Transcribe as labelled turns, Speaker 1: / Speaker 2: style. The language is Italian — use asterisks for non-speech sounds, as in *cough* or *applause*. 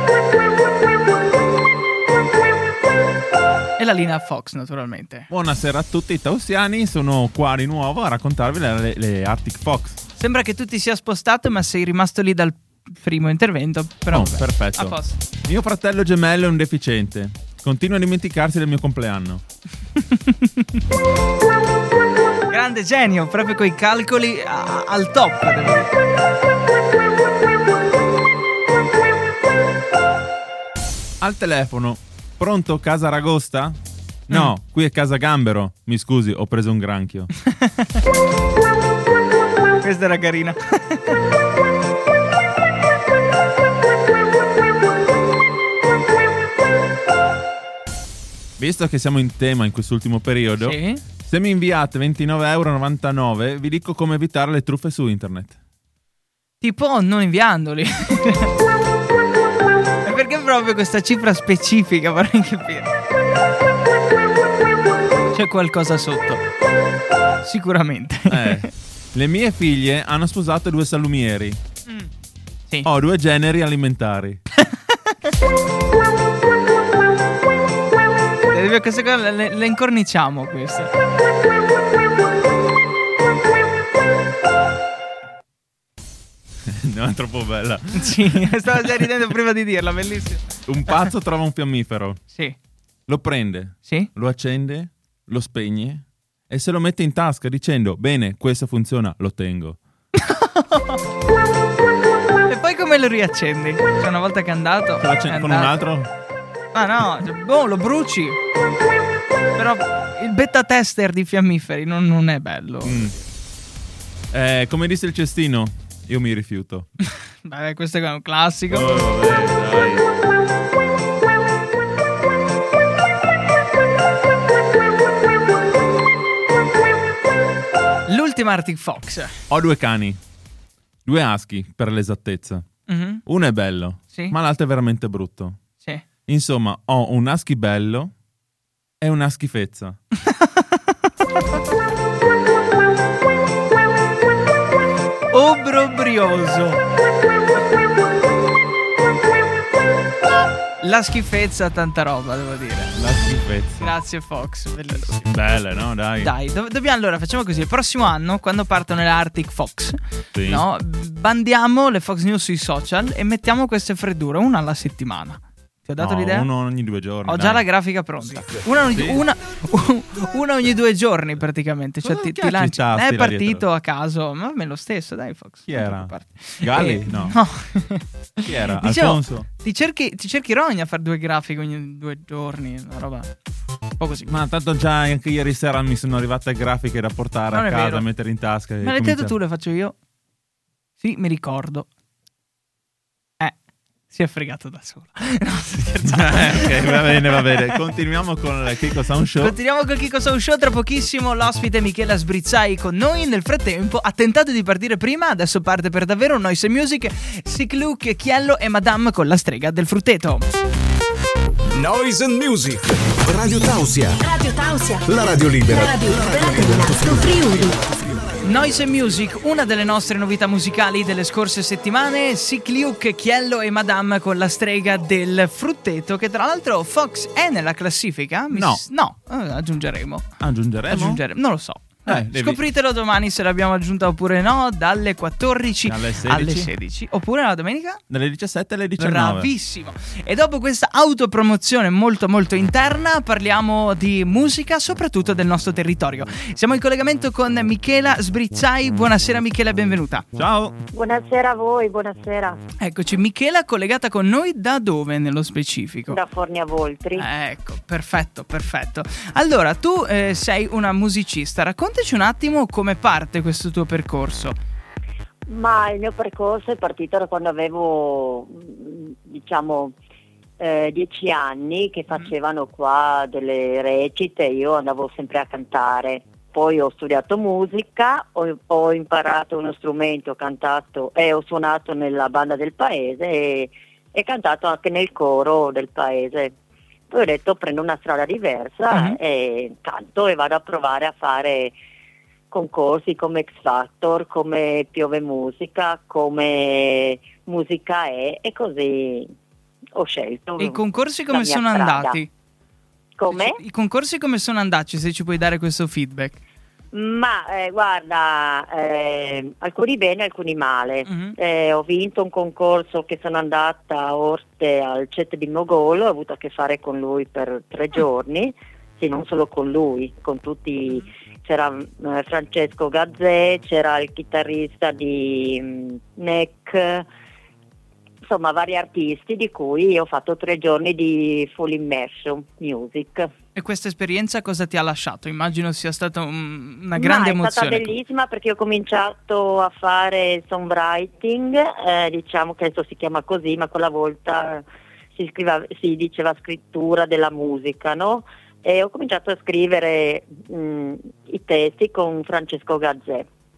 Speaker 1: E la linea Fox, naturalmente.
Speaker 2: Buonasera a tutti i tausiani, sono qua di nuovo a raccontarvi le, le- le Arctic Fox.
Speaker 1: Sembra che tu ti sia spostato, ma sei rimasto lì dal primo intervento. Però
Speaker 2: Oh,
Speaker 1: vabbè.
Speaker 2: perfetto.
Speaker 1: A posto.
Speaker 2: Mio fratello gemello è un deficiente. Continua a dimenticarsi del mio compleanno.
Speaker 1: Grande genio, proprio coi calcoli a- al top. devo dire.
Speaker 2: Al telefono, pronto Casa Ragosta? No,
Speaker 1: Mm.
Speaker 2: qui è Casa Gambero. Mi scusi, ho preso un
Speaker 1: *laughs*
Speaker 2: granchio.
Speaker 1: Questa era carina. *laughs*
Speaker 2: Visto che siamo in tema in quest'ultimo periodo,
Speaker 1: Sì.
Speaker 2: se mi inviate 29,99 euro, vi dico come evitare le truffe su
Speaker 1: *laughs*
Speaker 2: internet.
Speaker 1: Tipo oh, non inviandoli. *laughs* E Perché proprio questa cifra specifica vorrei capire? C'è qualcosa sotto. Sicuramente. *laughs*
Speaker 2: Eh, le mie figlie hanno sposato due salumieri.
Speaker 1: Mm. Sì.
Speaker 2: Ho due generi alimentari. *laughs*
Speaker 1: Eh, queste cose le, le- le
Speaker 2: *laughs*
Speaker 1: incorniciamo queste.
Speaker 2: non è troppo
Speaker 1: *laughs*
Speaker 2: bella.
Speaker 1: Sì, stavo già ridendo prima di dirla, bellissimo.
Speaker 2: Un pazzo trova un fiammifero,
Speaker 1: Sì.
Speaker 2: lo prende,
Speaker 1: Sì?
Speaker 2: lo accende, lo spegne e se lo mette in tasca dicendo bene, questo funziona, lo tengo.
Speaker 1: E poi come lo riaccendi? Cioè una volta che è andato...
Speaker 2: Se lo accende
Speaker 1: è
Speaker 2: con un
Speaker 1: andato.
Speaker 2: altro?
Speaker 1: Ah no, cioè, boh, lo bruci. Però il beta tester di fiammiferi non, non è bello.
Speaker 2: Mm. Eh, come disse il cestino, io mi rifiuto.
Speaker 1: Vabbè, questo è un classico.
Speaker 2: Oh,
Speaker 1: L'ultima Arctic Fox.
Speaker 2: Ho due cani, due aschi per l'esattezza.
Speaker 1: Mhm,
Speaker 2: Uno è bello,
Speaker 1: Sì.
Speaker 2: ma l'altro è veramente brutto.
Speaker 1: Sì.
Speaker 2: Insomma, ho un aschi bello e una schifezza.
Speaker 1: Obrobrioso. La schifezza, tanta roba, devo dire.
Speaker 2: La schifezza.
Speaker 1: Grazie Fox, bellissimo.
Speaker 2: Bella, no? Dai.
Speaker 1: Dai, do- dobbiamo allora, facciamo così, il prossimo anno quando partono le Arctic Fox,
Speaker 2: Sì.
Speaker 1: no, bandiamo le Fox News sui social e mettiamo queste freddure, una alla settimana. Ti ho dato
Speaker 2: No,
Speaker 1: l'idea?
Speaker 2: Uno ogni due giorni.
Speaker 1: Ho già la
Speaker 2: dai.
Speaker 1: grafica pronta. Una, ogni- una- una ogni due giorni praticamente. Cioè,
Speaker 2: Cosa
Speaker 1: ti, ti
Speaker 2: cacchio
Speaker 1: lanci.
Speaker 2: c'ha
Speaker 1: È
Speaker 2: sti là
Speaker 1: partito
Speaker 2: dietro?
Speaker 1: a caso, ma me lo stesso, dai, Fox.
Speaker 2: Chi
Speaker 1: non
Speaker 2: era?
Speaker 1: preoccuparti.
Speaker 2: Galli?
Speaker 1: *laughs* Eh,
Speaker 2: No. *laughs* Chi era?
Speaker 1: Dicevo,
Speaker 2: Alfonso?
Speaker 1: Ti cerchi, ti cerchi rogna a fare due grafiche ogni due giorni, una roba. Un po' così.
Speaker 2: Ma tanto già anche ieri sera mi sono arrivate grafiche da portare
Speaker 1: Non
Speaker 2: a
Speaker 1: è
Speaker 2: casa,
Speaker 1: vero.
Speaker 2: mettere in tasca. e
Speaker 1: Me l'hai detto
Speaker 2: cominciare.
Speaker 1: tu, le faccio io. Sì, mi ricordo. Eh, si è fregato da sola. *laughs* No, sto
Speaker 2: *laughs*
Speaker 1: scherzando.
Speaker 2: Eh, *laughs* ok, va bene, va bene. Continuiamo con il Kiko Sound Show.
Speaker 1: Continuiamo col Kiko Sound Show, tra pochissimo l'ospite Michela Sbrizzai con noi. Nel frattempo ha tentato di partire prima, adesso parte per davvero Noise and Music, Sick Luke, Chiello e Madame con la strega del frutteto.
Speaker 3: Noise and Music. Radio Tausia.
Speaker 4: Radio Tausia.
Speaker 3: La radio libera.
Speaker 4: La radio libera dell'Alto Friuli.
Speaker 1: Noise and Music, una delle nostre novità musicali delle scorse settimane, Sick Luke, Chiello e Madame con la strega del frutteto, che tra l'altro Fox è nella classifica? Mi
Speaker 2: No.
Speaker 1: s- no, eh, aggiungeremo.
Speaker 2: Aggiungeremo?
Speaker 1: aggiungere. Non lo so.
Speaker 2: Eh,
Speaker 1: Eh,
Speaker 2: devi-
Speaker 1: Scopritelo domani se l'abbiamo aggiunta oppure no, dalle 14
Speaker 2: Dalle 16.
Speaker 1: alle 16. Oppure la domenica?
Speaker 2: Dalle 17 alle 19.
Speaker 1: Bravissimo. E dopo questa autopromozione molto molto interna parliamo di musica, soprattutto del nostro territorio. Siamo in collegamento con Michela Sbrizzai. Buonasera Michela, e benvenuta.
Speaker 2: Ciao.
Speaker 5: Buonasera a voi, buonasera
Speaker 1: Eccoci, Michela collegata con noi da dove nello specifico?
Speaker 5: da Fornia Voltri.
Speaker 1: Ecco, perfetto, perfetto. Allora, tu eh, sei una musicista, raccontaci un attimo come parte questo tuo percorso.
Speaker 5: Ma il mio percorso è partito da quando avevo, mm, diciamo, eh, dieci anni che facevano qua delle recite, io andavo sempre a cantare. Poi ho studiato musica, ho, ho imparato uno strumento, ho cantato e ho suonato nella banda del paese e, e cantato anche nel coro del paese. Poi ho detto prendo una strada diversa
Speaker 1: Mhm.
Speaker 5: e canto e vado a provare a fare concorsi come X Factor, come Piove Musica, come Musica E e così ho scelto.
Speaker 1: E I concorsi come
Speaker 5: la mia
Speaker 1: sono
Speaker 5: strada.
Speaker 1: andati?
Speaker 5: Come?
Speaker 1: I concorsi come sono andati, se ci puoi dare questo feedback.
Speaker 5: Ma eh, guarda, eh, alcuni bene, alcuni male.
Speaker 1: Mhm.
Speaker 5: Eh, ho vinto un concorso che sono andata a Orte al CET di Mogolo, ho avuto a che fare con lui per tre giorni, sì, non solo con lui, con tutti, c'era eh, Francesco Gazzè, c'era il chitarrista di mm, Neck, insomma vari artisti di cui ho fatto tre giorni di full immersion music.
Speaker 1: E questa esperienza cosa ti ha lasciato? Immagino sia stata un- una
Speaker 5: Ma
Speaker 1: grande
Speaker 5: È stata
Speaker 1: emozione.
Speaker 5: bellissima perché ho cominciato a fare songwriting, eh, diciamo che adesso si chiama così, ma quella volta eh, si, scriva- si diceva scrittura della musica, no? E ho cominciato a scrivere mh, i testi con Francesco Gazzè.